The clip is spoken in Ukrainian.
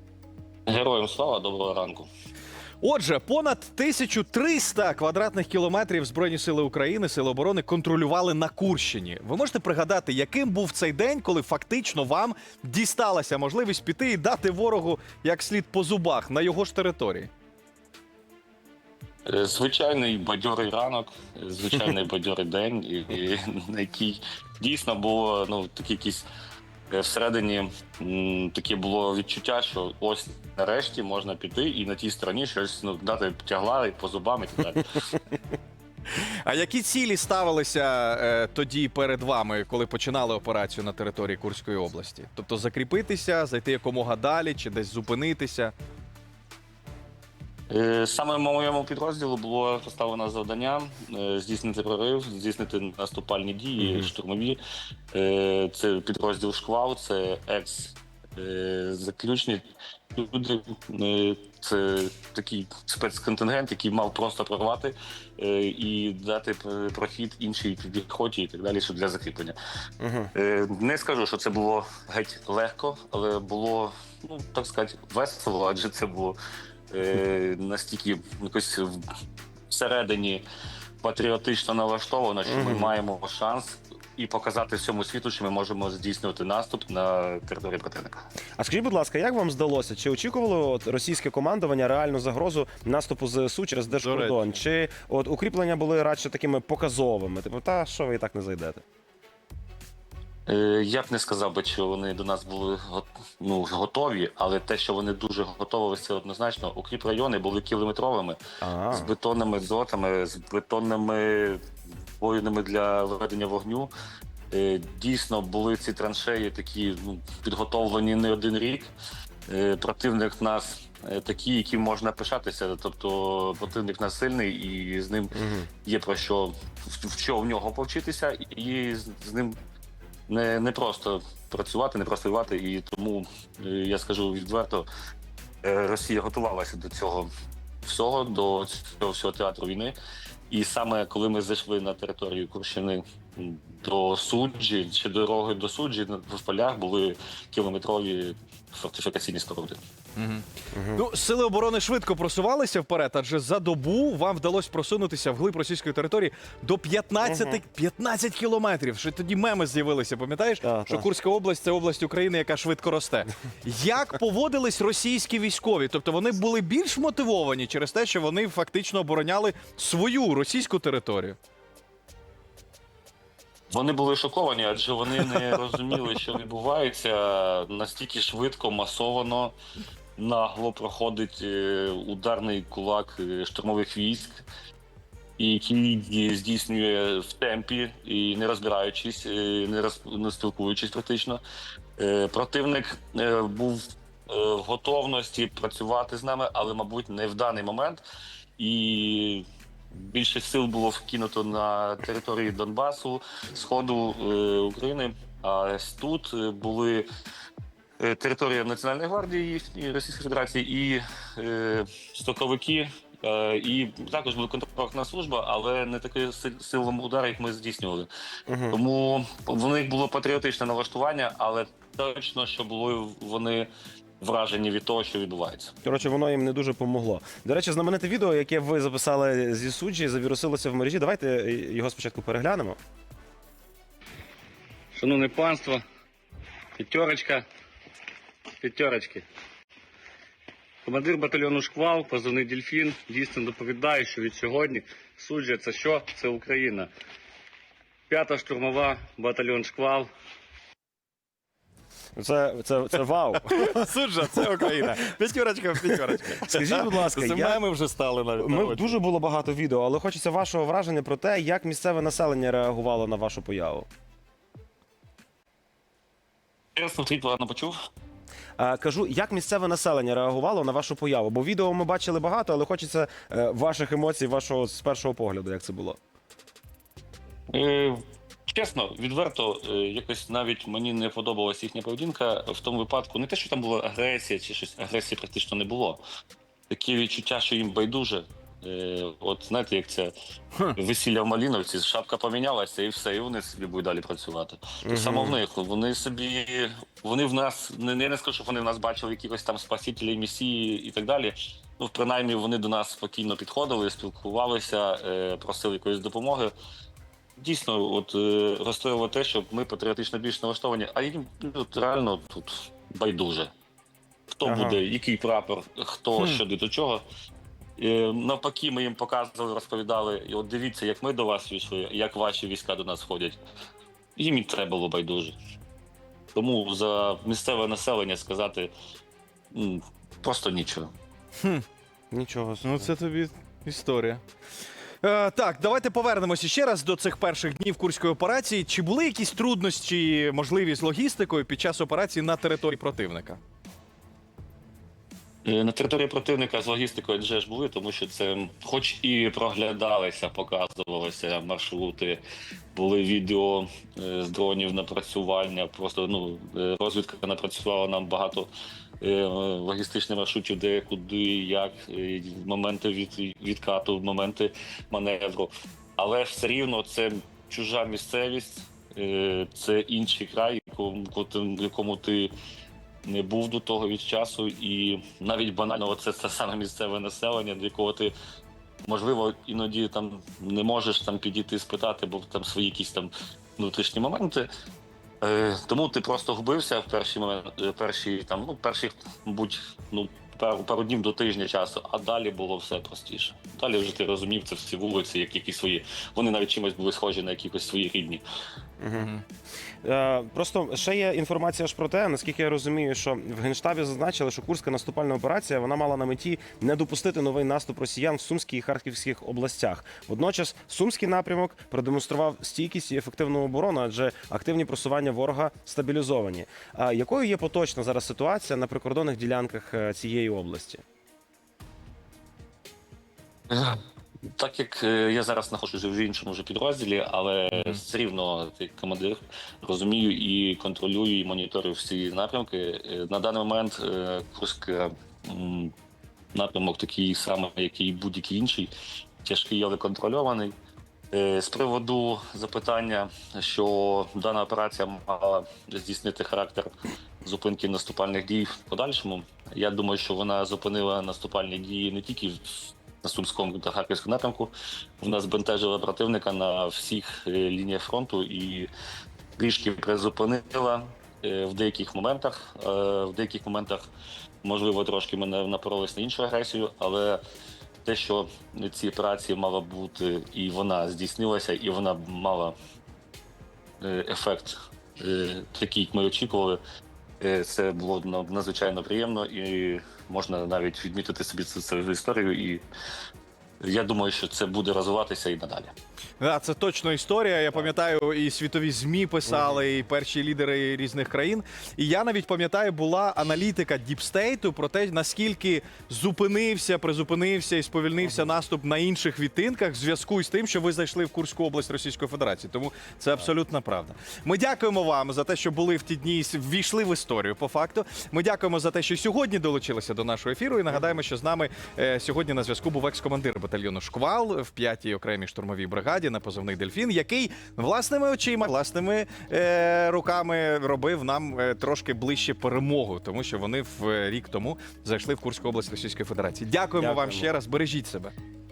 Героям слава, доброго ранку. Отже, понад 1300 квадратних кілометрів Збройні сили України, сили оборони контролювали на Курщині. Ви можете пригадати, яким був цей день, коли фактично вам дісталася можливість піти і дати ворогу як слід по зубах на його ж території? Е, Звичайний бадьорий ранок, звичайний бадьорий день, і, і, на який дійсно було ну такі якісь всередині м, таке було відчуття, що ось нарешті можна піти і на тій стороні щось ну дати тягла і по зубам і так далі. А які цілі ставилися е, тоді перед вами, коли починали операцію на території Курської області? Тобто закріпитися, зайти якомога далі чи десь зупинитися? Е, Саме моєму підрозділу було поставлено завдання е, здійснити прорив, здійснити наступальні дії, Мгм. штурмові. Е, Це підрозділ шквал, це екс заключні люди. Це такий спецконтингент, який мав просто прорвати і дати прохід іншій піхоті і так далі, що для закріплення. Угу. Е, Не скажу, що це було геть легко, але було, ну так сказати, весело, адже це було е, настільки якось всередині патріотично налаштовано, що ми маємо шанс і показати всьому світу, що ми можемо здійснювати наступ на території противника. А скажіть, будь ласка, як вам здалося? Чи очікувало от, російське командування реальну загрозу наступу ЗСУ через держкордон? Чи от укріплення були радше такими показовими? Типу, та що ви і так не зайдете? Е, Я б не сказав би, що вони до нас були ну, готові, але те, що вони дуже готові, це однозначно. Укріп райони були кілометровими. А, з бетонними дзотами, з бетонними воїнами для ведення вогню. Е, Дійсно були ці траншеї такі ну, підготовлені не один рік. Е, Противник нас такий, яким можна пишатися. Тобто противник нас сильний і з ним угу. є про що в- в що в нього повчитися, і з- з ним не, не просто працювати, не просто воювати. І тому е, я скажу відверто, е, Росія готувалася до цього всього, до цього всього театру війни. І саме коли ми зайшли на територію Курщини до суджі чи дороги до суджі, в полях були кілометрові фортифікаційні споруди. Ну, сили оборони швидко просувалися вперед, адже за добу вам вдалося просунутися вглиб російської території до 15, 15 кілометрів. Що тоді меми з'явилися, пам'ятаєш? Так, що так. Курська область це область України, яка швидко росте. Як поводились російські військові? Тобто вони були більш мотивовані через те, що вони фактично обороняли свою російську територію. Вони були шоковані, адже вони не розуміли, що відбувається настільки швидко, масовано, нагло проходить е, ударний кулак е, штурмових військ, який здійснює в темпі і не розбираючись, е, не роз не спілкуючись практично. Противник був в готовності працювати з нами, але, мабуть, не в даний момент. І більше сил було вкинуто на території Донбасу, сходу України. А тут були територія Національної гвардії їхньої Російської Федерації і е, стоковики. е, І також була контрактна служба, але не такий си- силом удару, як ми здійснювали. угу. Тому в них було патріотичне налаштування, але точно, що були вони вражені від того, що відбувається. Коротше, воно їм не дуже помогло. До речі, знамените відео, яке ви записали зі суджі, завірусилося в мережі. Давайте його спочатку переглянемо. Шановне панство, п'ятерочка, п'ятерочки. Командир батальйону Шквал, позивний Дельфін, дійсно доповідає, що від сьогодні це що? Це Україна. П'ята штурмова батальйон Шквал. Це, це, це вау. Суджа, це Україна. П'ятірочка, п'ятірочка. Скажіть, будь ласка, Це я- меми вже стали навіть. Ми дуже було багато відео, але хочеться вашого враження про те, як місцеве населення реагувало на вашу появу. Чесно, твій погано почув. А, кажу, як місцеве населення реагувало на вашу появу? Бо відео ми бачили багато, але хочеться е, ваших емоцій, вашого з першого погляду, як це було. Е, чесно, відверто, е, якось навіть мені не подобалась їхня поведінка в тому випадку. Не те, що там була агресія чи щось, агресії практично не було. Такі відчуття, що їм байдуже. Е, от знаєте, як це весілля в Маліновці, шапка помінялася і все, і вони собі будуть далі працювати. Мгм. Так само в них. Вони собі, вони в нас, не, я не скажу, що вони в нас бачили якихось там спасителів, месії і так далі. Ну, принаймні, вони до нас спокійно підходили, спілкувалися, е, просили якоїсь допомоги. Дійсно, от е, розстроювало те, що ми патріотично більш налаштовані, а їм ну, от, реально тут байдуже. Хто Ага. буде, який прапор, хто Хм. що до чого. Е, навпаки, ми їм показували, розповідали, і от дивіться, як ми до вас війшли, як ваші війська до нас ходять. Їм і це було байдуже. Тому за місцеве населення сказати м, просто нічого. Нічого. собі. Ну, це тобі історія. Е, так, давайте повернемося ще раз до цих перших днів курської операції. Чи були якісь труднощі, можливі з логістикою під час операції на території противника? Е, На території противника з логістикою вже ж були, тому що це, хоч і проглядалися, показувалися маршрути, були відео е, з дронів напрацювання. Просто ну е, розвідка напрацювала нам багато логістичних маршрутів, де куди, як, моменти від, відкату, моменти маневру. Але все рівно це чужа місцевість, це інший край, в якому ти не був до того від часу, і навіть банально це те саме місцеве населення, до якого ти можливо іноді там не можеш там підійти спитати, бо там свої якісь там внутрішні моменти. Е, тому ти просто губився в перші моменти, е, перші там, ну, перші, мабуть, ну, пару, пару днів до тижня часу, а далі було все простіше. Далі вже ти розумів, це всі вулиці, як якісь свої. Вони навіть чимось були схожі на якісь свої рідні. Мгм. Е, Просто ще є інформація ж про те, наскільки я розумію, що в генштабі зазначили, що курська наступальна операція вона мала на меті не допустити новий наступ росіян в Сумській і Харківських областях. Водночас Сумський напрямок продемонстрував стійкість і ефективну оборону, адже активні просування ворога стабілізовані. А якою є поточна зараз ситуація на прикордонних ділянках е, цієї області? Так як е, я зараз знаходжусь в іншому вже підрозділі, але все рівно як командир розумію і контролюю, і моніторю всі напрямки. Е, На даний момент е, Курськ е, напрямок такий самий, як і будь-який інший, тяжкий, але контрольований. Е, З приводу запитання, що дана операція мала здійснити характер зупинки наступальних дій в подальшому, я думаю, що вона зупинила наступальні дії не тільки на Сумському та Харківському напрямку. Вона збентежила противника на всіх е, лініях фронту і трішки призупинила е, в деяких моментах. Е, В деяких моментах, можливо, трошки мене напоролись на іншу агресію, але те, що ці операції мала бути, і вона здійснилася, і вона мала ефект такий, як ми очікували. Е, Це було на- надзвичайно приємно і можна навіть відмітити собі цю історію. І я думаю, що це буде розвиватися і надалі. Да, це точно історія. Я пам'ятаю, і світові змі писали, і перші лідери різних країн. І я навіть пам'ятаю, була аналітика Діпстейту про те, наскільки зупинився, призупинився і сповільнився наступ на інших відтинках в зв'язку з тим, що ви зайшли в Курську область Російської Федерації. Тому це абсолютна правда. Ми дякуємо вам за те, що були в ті дні ввійшли в історію. По факту, ми дякуємо за те, що сьогодні долучилися до нашого ефіру. І нагадаємо, що з нами е, сьогодні на зв'язку був екс-командир батальйону Шквал в 5-й окремій штурмовій бригаді на позивний Дельфін, який власними очима, власними е, руками робив нам е, трошки ближче перемогу, тому що вони в е, рік тому зайшли в Курську область Російської Федерації. Дякуємо, вам ще раз. Бережіть себе.